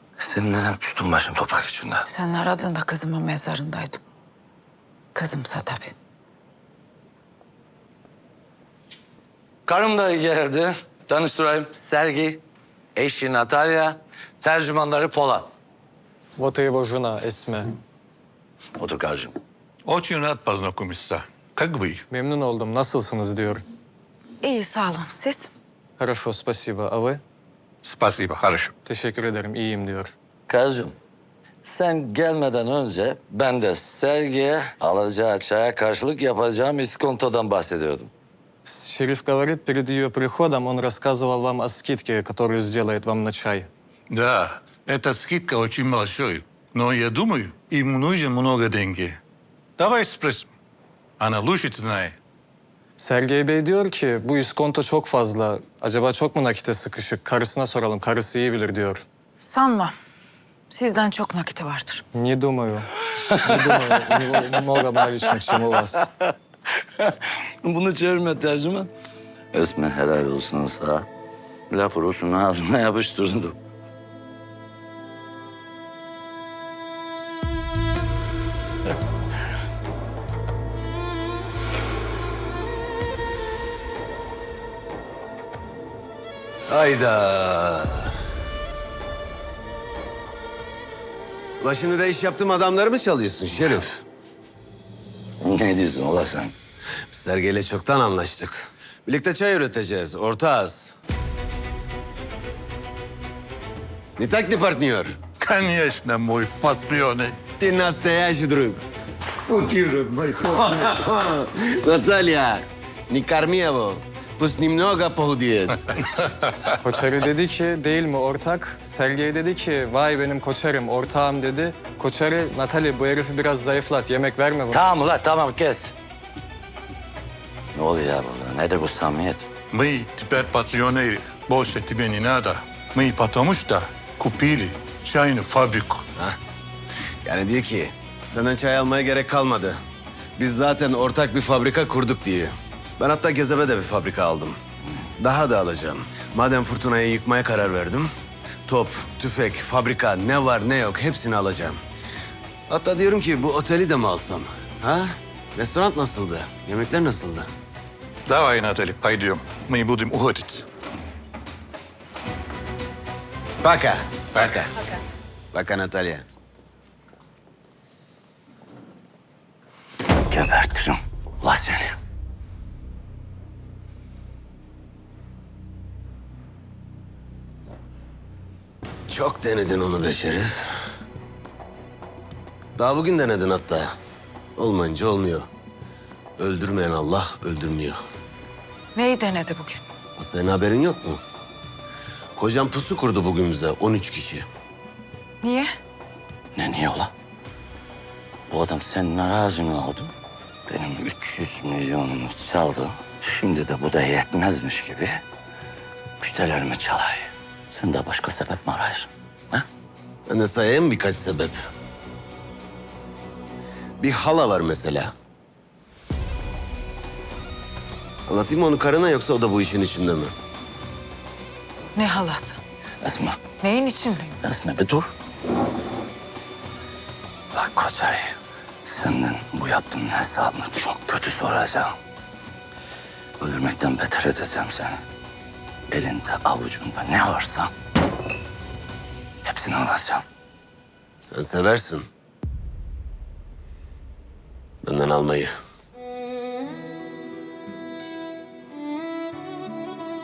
senin neden üstün başın toprak içinde? Sen aradığında kızımın mezarındaydım. Kızımsa tabii. Karım da geldi. Tanıştırayım. Sergi, eşi Natalya, tercümanları Polat. Вот и Esme. Otur karıcığım. Очень рад познакомиться. Как вы? Memnun oldum. Nasılsınız diyor. İyi sağ olun siz. Хорошо, спасибо. А вы? Спасибо, хорошо. Teşekkür ederim. iyiyim diyor. Karıcığım, sen gelmeden önce ben de Sergi'ye alacağı çaya karşılık yapacağım iskontodan bahsediyordum. Шериф говорит, перед ее приходом он рассказывал вам о скидке, которую сделает вам на чай. Да, эта скидка очень большой. Но я думаю, им нужно много денег. Давай спросим. Она лучше знает. Sergey Bey diyor ki bu iskonto çok fazla. Acaba çok mu nakite sıkışık? Karısına soralım. Karısı iyi bilir diyor. Sanmam. Sizden çok nakiti vardır. Не думаю. Не думаю. У него много наличных, чем у вас. Bunu çevirme tercüman. Esme helal olsun sağ. Laf olsun ağzına yapıştırdım. Hayda. Ulan şimdi de iş yaptığım adamları mı çalıyorsun Şerif? Ne diyorsun ola sen? Biz Sergeyle çoktan anlaştık. Birlikte çay üreteceğiz, ortağız. Ne taklit partnıyor? Конечно, мой партнер. Ти настоящий друг. Утирую, мой партнер. Наталья, не корми его. Кокус немного похудеет. Koçeri dedi ki değil mi ortak? Sergey dedi ki vay benim koçerim ortağım dedi. Koçeri Natali bu herifi biraz zayıflat yemek verme buna. Tamam ulan tamam kes. Ne oluyor ya burada? Nedir bu samimiyet? Мы теперь патроны больше тебе не надо. Мы потому что купили чайную фабрику. Yani diyor ki senden çay almaya gerek kalmadı. Biz zaten ortak bir fabrika kurduk diye. Ben hatta Gezebe de bir fabrika aldım. Daha da alacağım. Madem Fırtuna'yı yıkmaya karar verdim, top, tüfek, fabrika ne var ne yok hepsini alacağım. Hatta diyorum ki bu oteli de mi alsam? Ha? Restoran nasıldı? Yemekler nasıldı? Давай, Натали, пойдем. Мы будем уходить. Пока. Пока. Пока, Natalya. Gebertirim. Ula seni. Çok denedin onu be Şerif. Daha bugün denedin hatta. Olmayınca olmuyor. Öldürmeyen Allah öldürmüyor. Neyi denedi bugün? Senin haberin yok mu? Kocam pusu kurdu bugün bize 13 kişi. Niye? Ne niye ulan? Bu adam senin arazini aldı. Benim 300 milyonumu çaldı. Şimdi de bu da yetmezmiş gibi müşterilerimi çalay. Sen de başka sebep mi arıyorsun? Ben de sayayım birkaç sebep. Bir hala var mesela. Anlatayım mı onu karına yoksa o da bu işin içinde mi? Ne halası? Esma, Neyin içindeyim? Esma bir dur. Bak Koçeri, senden bu yaptığın hesabını çok kötü soracağım. Öldürmekten beter edeceğim seni. Elinde avucunda ne varsa hepsini alacağım. Sen seversin. Benden almayı.